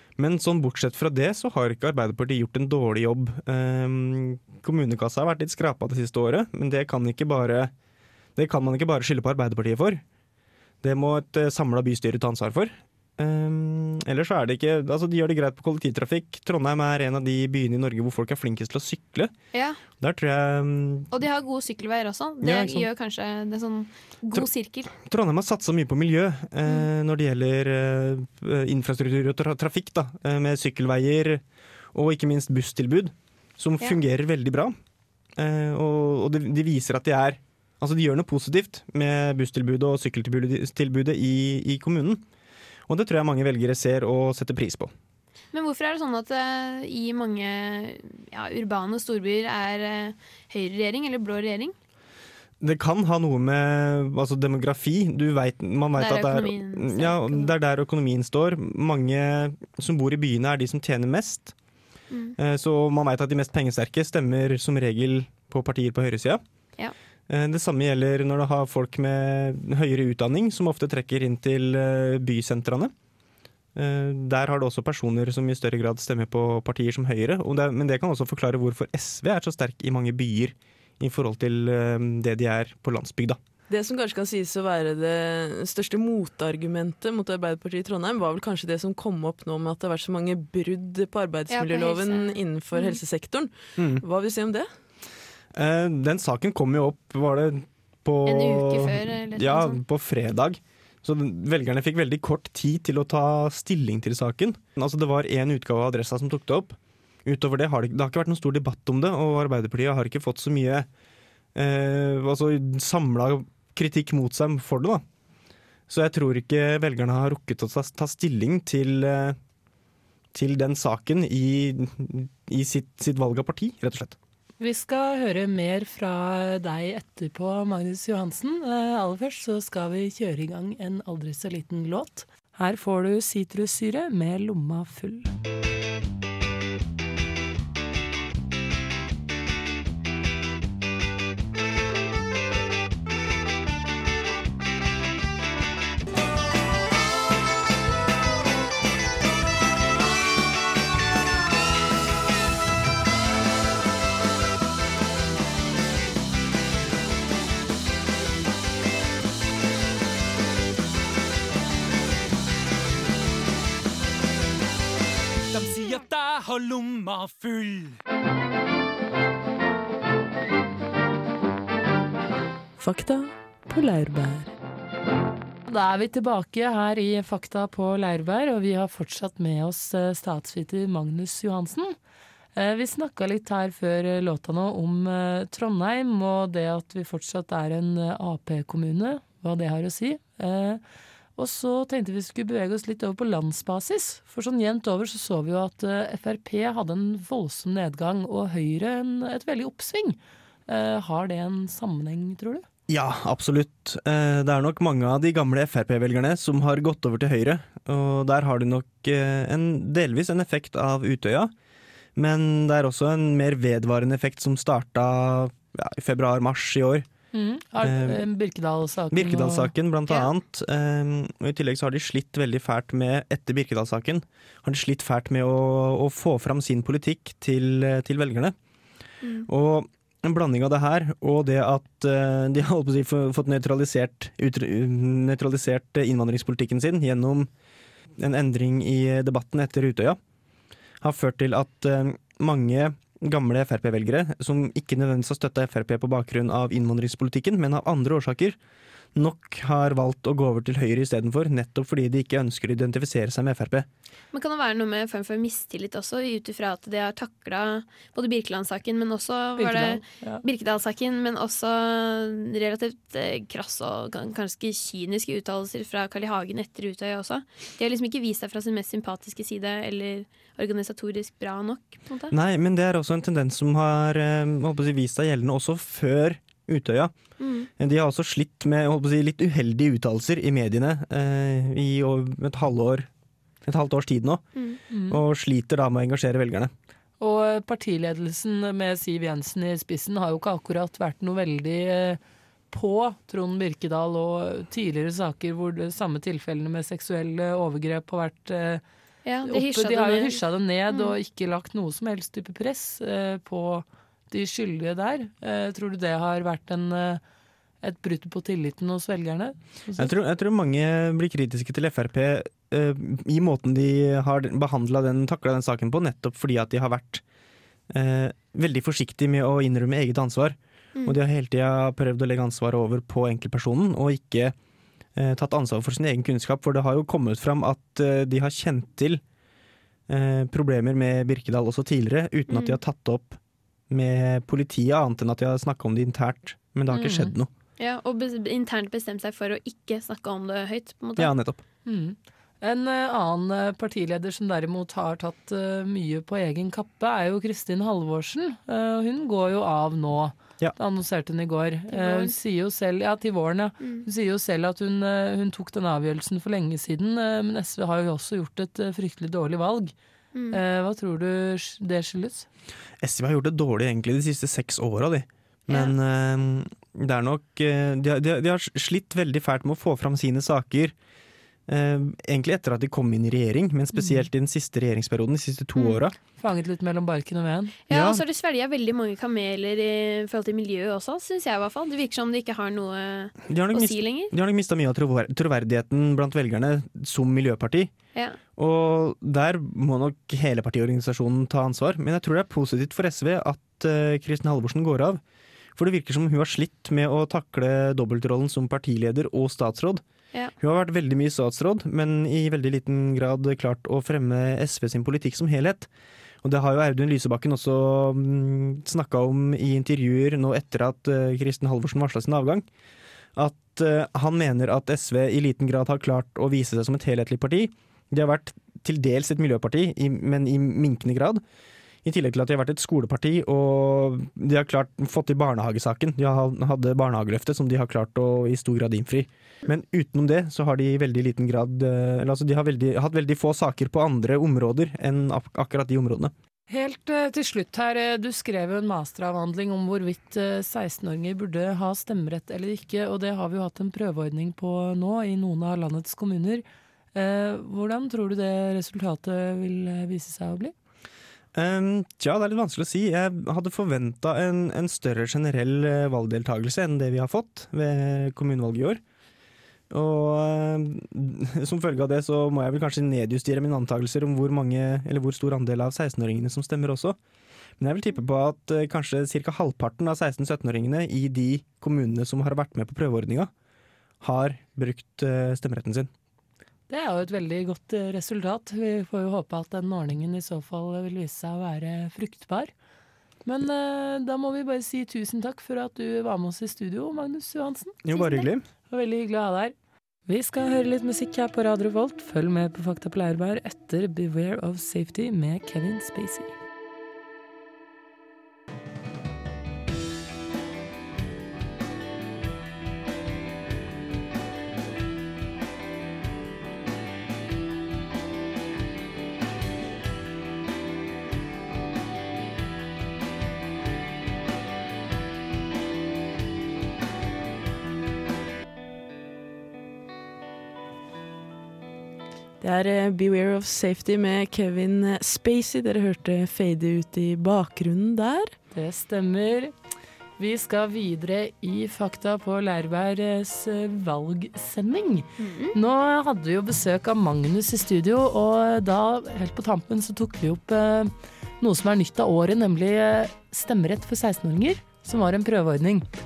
Men sånn bortsett fra det, så har ikke Arbeiderpartiet gjort en dårlig jobb. Um, kommunekassa har vært litt skrapa det siste året, men det kan, ikke bare, det kan man ikke bare skylde på Arbeiderpartiet for. Det må et uh, samla bystyre ta ansvar for. Um, ellers så er det ikke Altså, de gjør det greit på kollektivtrafikk. Trondheim er en av de byene i Norge hvor folk er flinkest til å sykle. Ja. Der tror jeg um, Og de har gode sykkelveier også. Det Ja, gjør kanskje det er sånn god Tr sirkel. Trondheim har satsa mye på miljø eh, når det gjelder uh, infrastruktur og tra trafikk, da, uh, med sykkelveier og ikke minst busstilbud, som Ja. fungerer veldig bra. Og og de, de viser at de er Altså de gjør noe positivt med busstilbudet og sykkeltilbudet i, i kommunen. Og det tror jeg mange velgere ser og setter pris på. Men hvorfor er det sånn at eh, i mange ja, urbane storbyer er uh, høyreregjering eller blå regjering? Det kan ha noe med altså, demografi. Du vet, man vet at det er, ja, det er der økonomien står. Mange som bor i byene, er de som tjener mest. Mm. Eh, Så man vet at de mest pengesterke stemmer som regel på partier på høyresida. Ja. Eh, Det samme gjelder når du har folk med høyere utdanning, som ofte trekker inn til eh, bysentrene. Eh, Der har du også personer som i større grad stemmer på partier som Høyre. men det kan også forklare hvorfor SV er så sterk i mange byer i forhold til det de er på landsbygda. Det som kanskje kan sies å være det største motargumentet mot Arbeiderpartiet i Trondheim, var vel kanskje det som kom opp nå med at det har vært så mange brudd på arbeidsmiljøloven helse. innenfor Mm. helsesektoren. Mm. Hva vil du si om det? Eh, Den saken kom jo opp, var det på En uke før, eller Ja, på fredag. Så velgerne fikk veldig kort tid til å ta stilling til saken. Altså Det var én utgave av Adressa som tok det opp. Utover det har det, det har ikke vært noen stor debatt om det, og Arbeiderpartiet har ikke fått så mye eh, altså samla kritikk mot seg for det. da. Så jeg tror ikke velgerne har rukket å ta, ta stilling til, eh, til den saken i, i sitt, sitt valg av parti, rett og slett. Vi skal høre mer fra deg etterpå, Magnus Johansen. Eh, aller først så skal vi kjøre i gang en aldri så liten låt. Her får du sitrussyre med lomma full. Full. Fakta på laurbær. Da er vi tilbake her i Fakta på Laurbær, og vi har fortsatt med oss eh, statsviter Magnus Johansen. Eh, Vi snakka litt her før eh, låta nå om Trondheim og det at vi fortsatt er en Ap-kommune, hva det har å si. Og så tenkte vi skulle bevege oss litt over på landsbasis. For sånn jevnt over så så vi jo at eh, Frp hadde en voldsom nedgang, og Høyre en, et veldig oppsving. Eh, Har det en sammenheng, tror du? Ja, absolutt. Eh, Det er nok mange av de gamle Frp-velgerne som har gått over til Høyre. Og der har det nok eh, en, delvis en effekt av Utøya. Men det er også en mer vedvarende effekt som starta ja, i februar-mars i år. Mm. Eh, eh, Birkedal-saken Birkedal-saken, blant annet. Um, og I tillegg så har de slitt veldig fælt med, etter Birkedal-saken, har de slitt fælt med å, å få fram sin politikk til, til velgerne. Mm. Og en blanding av det her og det at eh, de har på å si, fått nøytralisert, nøytralisert innvandringspolitikken sin gjennom en endring i debatten etter Utøya, har ført til at eh, mange gamle Frp-velgere, som ikke nødvendigvis har støtta Frp på bakgrunn av innvandringspolitikken, men av andre årsaker, nok har valgt å gå over til Høyre istedenfor, nettopp fordi de ikke ønsker å identifisere seg med Frp. Men kan det være noe med en form for mistillit også, ut ifra at de har takla både Birkeland-saken, men også var det Birkedal, ja. Birkedal-saken, men også relativt eh, krass og gan- ganske kyniske uttalelser fra Carl I. Hagen etter Utøya også. De har liksom ikke vist seg fra sin mest sympatiske side, eller organisatorisk bra nok, på en måte. Nei, men det er også en tendens som har eh, vist seg gjeldende også før Utøya. Mm. De har også slitt med å si, litt uheldige uttalelser i mediene eh, i et halvår et halvt års tid nå, Mm. og sliter da med å engasjere velgerne. Og partiledelsen med Siv Jensen i spissen har jo ikke akkurat vært noe veldig eh, på Trond Birkedal og tidligere saker hvor det samme tilfellene med seksuelle overgrep har vært eh, Ja, de oppe. De har jo ned. hysja det ned Mm. og ikke lagt noe som helst type press eh, på de skyldige der. Eh, tror du det har vært en, eh, et brudd på tilliten hos velgerne? Jeg tror, jeg tror mange blir kritiske til Frp eh, i måten de har behandla den, takla den saken på, nettopp fordi at de har vært eh, veldig forsiktige med å innrømme eget ansvar. Mm. Og de har hele tida prøvd å legge ansvaret over på enkeltpersonen, og ikke eh, tatt ansvar for sin egen kunnskap. For det har jo kommet fram at eh, de har kjent til eh, problemer med Birkedal også tidligere, uten at de Mm. har tatt opp med politiet, annet enn at de har snakka om det internt. Men det har ikke Mm. skjedd noe. Ja, og be internt bestemt seg for å ikke snakke om det høyt, på en måte. Ja, nettopp. Mm. En eh, annen eh, partileder som derimot har tatt eh, mye på egen kappe, er jo Kristin Halvorsen. Eh, hun går jo av nå. Det annonserte hun i går. Eh, hun sier jo selv, ja, til våren, ja. Mm. Hun sier jo selv at hun, hun tok den avgjørelsen for lenge siden, men SV har jo også gjort et fryktelig dårlig valg. Mm. Eh, hva tror du det skyldes? SV har gjort det dårlig egentlig de siste seks åra, de. Men eh, det er nok eh, de, har- de, har- de har slitt veldig fælt med å få fram sine saker. Eh, egentlig etter at de kom inn i regjering, men spesielt i den siste regjeringsperioden, de siste to Mm. åra. Fanget litt mellom barken og veden? Ja, og så har de svelga veldig mange kameler i forhold til miljøet også, syns jeg i hvert fall. Det virker som de ikke har noe har å mist, si lenger. de har nok mista mye av troverdigheten blant velgerne som miljøparti. Ja. Og der må nok hele partiorganisasjonen ta ansvar. Men jeg tror det er positivt for SV at uh, Kristin Halvorsen går av. For det virker som hun har slitt med å takle dobbeltrollen som partileder og statsråd. Ja. Hun har vært veldig mye statsråd, men i veldig liten grad klart å fremme SV sin politikk som helhet. Og det har jo Audun Lysebakken også mm, snakka om i intervjuer nå etter at eh, Kristin Halvorsen varsla sin avgang. At eh, han mener at SV i liten grad har klart å vise seg som et helhetlig parti. De har vært til dels et miljøparti, men i minkende grad. I tillegg til at de har vært et skoleparti, og de har klart fått til barnehagesaken. De hadde barnehageløftet som de har klart å i stor grad innfri. Men utenom det så har de i veldig liten grad eh, eller altså De har veldig, hatt veldig få saker på andre områder enn ak akkurat de områdene. Helt eh, til slutt her, eh, du skrev jo en masteravhandling om hvorvidt eh, 16-åringer burde ha stemmerett eller ikke, og det har vi jo hatt en prøveordning på nå i noen av landets kommuner. Hvordan tror du det resultatet vil vise seg å bli? Um, tja, det er litt vanskelig å si. Jeg hadde forventa en, en større generell eh, valgdeltakelse enn det vi har fått ved kommunevalget i år. Og um, som følge av det så må jeg vel kanskje nedjustere mine antakelser om hvor mange, hvor stor andel av 16-åringene som stemmer også. Men jeg vil tippe på at uh, kanskje ca. halvparten av 16-17-åringene i de kommunene som har vært med på prøveordninga, har brukt uh, stemmeretten sin. Det er jo et veldig godt eh, resultat. Vi får jo håpe at den ordningen i så fall vil vise seg å være fruktbar. Men eh, da må vi bare si tusen takk for at du var med oss i studio, Magnus Johansen. Jo, bare hyggelig. Veldig hyggelig å ha deg her. Vi skal høre litt musikk her på Radio Volt. Følg med på Fakta på Leirbær etter Beware of Safety med Kevin Spacey. Det er eh, Beware of Safety med Kevin Spacey. Dere hørte fade ut i bakgrunnen der. Det stemmer. Vi skal videre i Fakta på Leirbergs valgsending. Mm valgsending. Nå hadde vi jo besøk av Magnus i studio, og da, helt på tampen, så tok vi opp eh, noe som er nytt av året, nemlig eh, stemmerett for 16-åringer, som var en prøveordning.